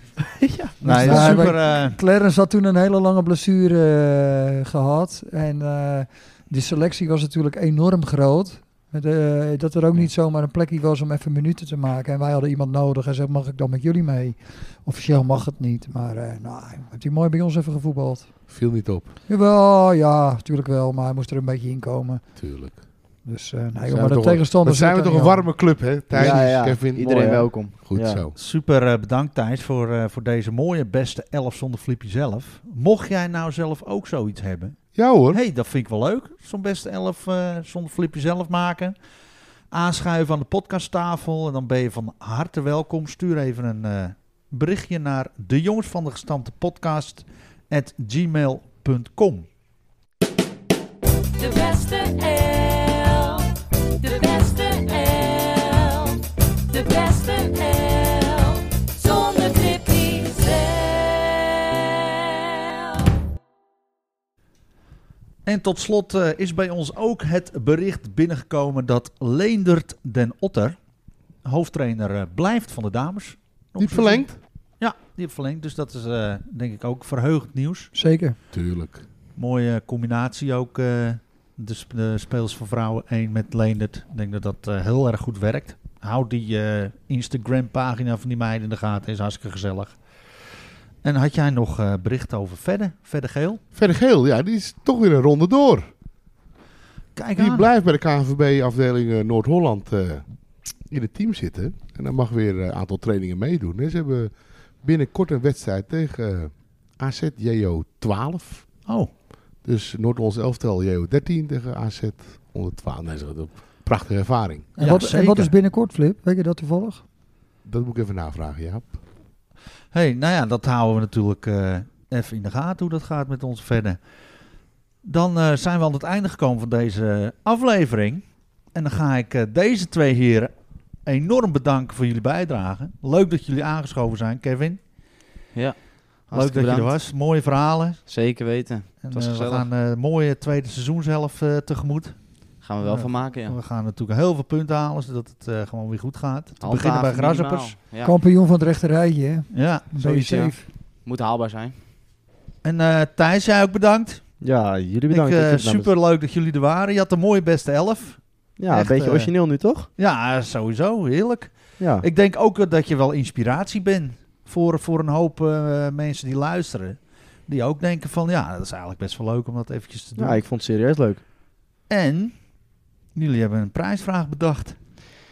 Nee, Ja, super... eh, Clarence had toen een hele lange blessure eh, gehad. En eh, de selectie was natuurlijk enorm groot. Met, eh, dat er ook niet zomaar een plekje was om even minuten te maken. En wij hadden iemand nodig. En zeg, mag ik dan met jullie mee? Officieel mag het niet. Maar eh nou, heeft hij mooi bij ons even gevoetbald. Viel niet op. Jawel, ja, natuurlijk wel. Maar hij moest er een beetje in komen. Tuurlijk. Dus eh nee, Zijn joh, we maar de toch wel- Dan tegenstanders... zijn we toch een zitten er niet warme club, hè? Thijs, Ja, ja. Kevin. Iedereen Mooi, hè? welkom. Goed Ja. zo. Super eh, bedankt Thijs voor, eh, voor deze mooie beste elf zonder Flippy zelf. Mocht jij nou zelf ook zoiets hebben, Ja, hoor. hey, dat vind ik wel leuk. Zo'n beste elf eh, zonder Flippy zelf maken. Aanschuiven aan de podcasttafel en dan ben je van harte welkom. Stuur even een eh, berichtje naar de jongens van de gestampte podcast at gmail.com. De beste L. De beste L. De beste L. Zonder trippie zelf. En tot slot eh, is bij ons ook het bericht binnengekomen dat Leendert den Otter, hoofdtrainer, eh, blijft van de dames. Nog Niet seizoen. verlengd? Ja, die heeft verlengd. Dus dat is eh, denk ik ook verheugend nieuws. joh. Zeker. Tuurlijk. Mooie combinatie ook. eh, de, sp- de speels van vrouwen 1 met Leendert. Ik denk dat dat eh, heel erg goed werkt. Houd die eh, Instagram-pagina van die meiden in de gaten. Is hartstikke gezellig. En had jij nog eh bericht over verder? Verder geel? Verder Geel, ja, die is toch weer een ronde door. Kijk Die aan. blijft bij de KNVB-afdeling eh, Noord-Holland eh, in het team zitten. En dan mag weer eh, een aantal trainingen meedoen. hè. Ze hebben binnenkort een wedstrijd tegen eh, AZJO 12. Oh, Dus Noord-Ons elftal JO 13 tegen AZ onder 12. Nee, dat is een prachtige ervaring. En, Ja, wat, en wat zeker. is binnenkort, Flip? Weet je dat toevallig? Dat moet ik even navragen, Jaap. hey, nou ja, dat houden we natuurlijk eh, even in de gaten hoe dat gaat met ons verder. Dan eh, zijn we aan het einde gekomen van deze aflevering. En dan ga ik eh, deze twee heren enorm bedanken voor jullie bijdrage. Leuk dat jullie aangeschoven zijn, Kevin. Ja. Leuk dat je er was. Mooie verhalen. Zeker weten. En, was eh, we gezellig. gaan eh, een mooie tweede seizoenshelft eh tegemoet. Gaan we wel Ja. van maken, ja. We gaan natuurlijk heel veel punten halen, zodat het eh, gewoon weer goed gaat. Te beginnen bij Handhaven Grasshoppers. minimaal. Ja. Kampioen van het rechterrijtje, hè? Ja. Ben je Zoiets, ja. safe? Moet haalbaar zijn. En eh, Thijs, jij ook bedankt. Ja, jullie bedankt. Ik, eh, Ik heb namens- Super leuk dat jullie er waren. Je had een mooie beste elf. Ja, echt, een beetje eh, origineel nu toch? Ja, sowieso. Heerlijk. Ja. Ik denk ook eh, dat je wel inspiratie bent voor, voor een hoop eh, mensen die luisteren. Die ook denken van, ja, dat is eigenlijk best wel leuk om dat eventjes te doen. ja, ik vond het serieus leuk. En jullie hebben een prijsvraag bedacht.